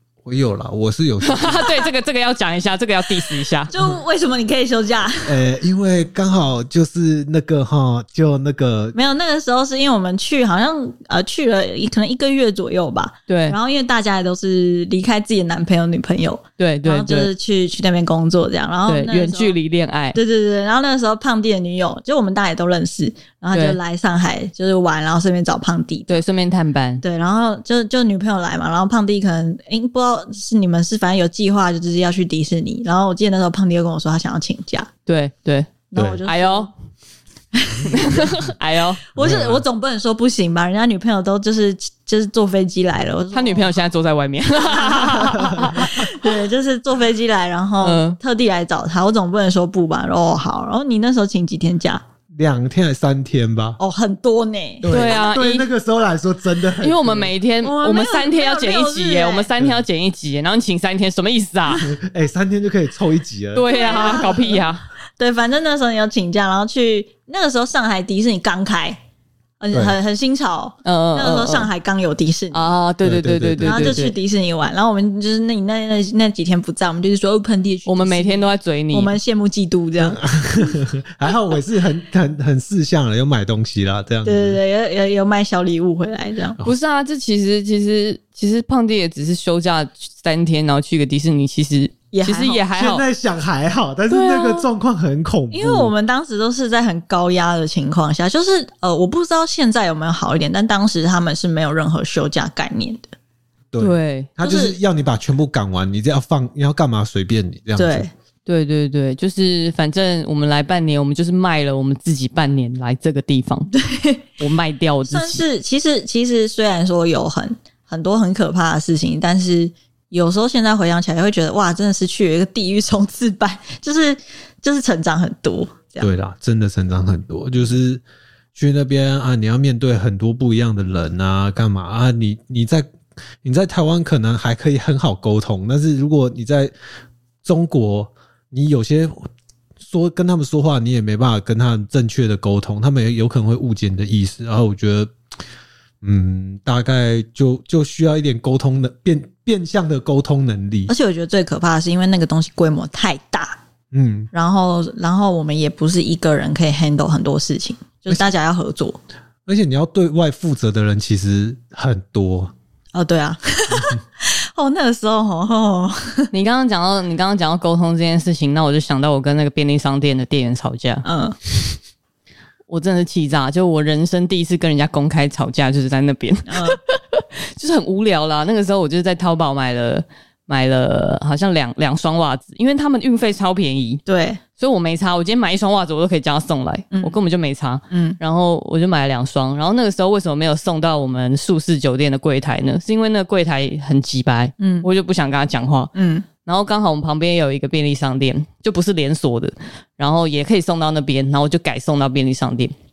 我有了，我是有，啊对，这个这个要讲一下，这个要 diss 一下。就为什么你可以休假？ 呃，因为刚好就是那个哈，就那个没有，那个时候是因为我们去好像呃去了一可能一个月左右吧， 对然后因为大家也都是离开自己的男朋友女朋友，对然对后就对是去去那边工作这样，然后对，那个远时候距。离恋爱，对对对，然后那个时候胖弟的女友，就我们大家也都认识，然后就对来上海就是玩，然后顺便找胖弟。对，顺便探班。对，然后就就女朋友来嘛，然后胖弟可能诶、不知道是你们是反正有计划，就是要去迪士尼。然后我记得那时候胖弟就跟我说他想要请假，对对，然后我就哎 呦，哎呦，我是没有啊我总不能说不行吧，人家女朋友都就是就是坐飞机来了，我就说他女朋友现在坐在外面。对，就是坐飞机来，然后嗯特地来找他，我总不能说不吧。然后哦好，然后你那时候请几天假？两天还三天吧，哦，很多呢。对啊对一那个时候来说真的很，因为我们每一天，我们我没们有三天要剪一集没有六日耶，欸我们三天要剪一集耶，然后你请三天，什么意思啊？哎、三天就可以凑一集了，对呀，搞屁呀！对，反正那时候你有请假，然后去那个时候上海迪士尼刚开，很对很很新潮，嗯，那个时候上海刚有迪士尼。啊，对对对对对然后就对去对，迪士尼玩，然后我们就是那你那那那几天不在，我们就是说哦喷地，我们每天都在嘴你，我们羡慕嫉妒这 样，还好我是很很很识相了，有买东西啦，这样子。对对对，有有有买小礼物回来这样，不是啊，这其实其实其实胖弟也只是休假三天，然后去个迪士尼，其实也还其好啊实也还现好。在想还好，但是对啊那个状况很恐怖。因为我们当时都是在很高压的情况下，就是呃，我不知道现在有没有好一点，但当时他们是没有任何休假概念的。对，对他就就是是要你把全部赶完，你这要放，你要干嘛随便你这样子对。对对对，就是反正我们来半年，我们就是卖了我们自己半年来这个地方，我卖掉我自算己。是其实其实虽然说有很很多很可怕的事情，但是有时候现在回想起来会觉得哇，真的是去了一个地狱冲刺班， 就是就是成长很多这样。对啦，真的成长很多，就是去那边啊，你要面对很多不一样的人啊，干嘛啊？你你在你在台湾可能还可以很好沟通，但是如果你在中国，你有些说跟他们说话，你也没办法跟他们正确的沟通，他们也有可能会误解你的意思。然后我觉得，嗯，大概就就需要一点沟通的变变相的沟通能力而。且我觉得最可怕的是，因为那个东西规模太大，嗯，然后然后我们也不是一个人可以 handle 很多事情，就是大家要合作。而且你要对外负责的人其实很多。哦，对啊， 哦那个时候哦，你刚刚讲到你刚刚讲到沟通这件事情，那我就想到我跟那个便利商店的店员吵架，嗯，我真的是气炸，就我人生第一次跟人家公开吵架，就是在那边， 嗯就是很无聊啦。那个时候我就是在淘宝买了买了好像两两双袜子，因为他们运费超便宜，对，所以我没差。我今天买一双袜子，我都可以叫他送来，嗯我根本就没差。嗯，然后我就买了两双，然后那个时候为什么没有送到我们宿舍酒店的柜台呢？是因为那个柜台很急白，嗯我就不想跟他讲话。嗯然后刚好我们旁边有一个便利商店，就不是连锁的，然后也可以送到那边，然后我就改送到便利商店。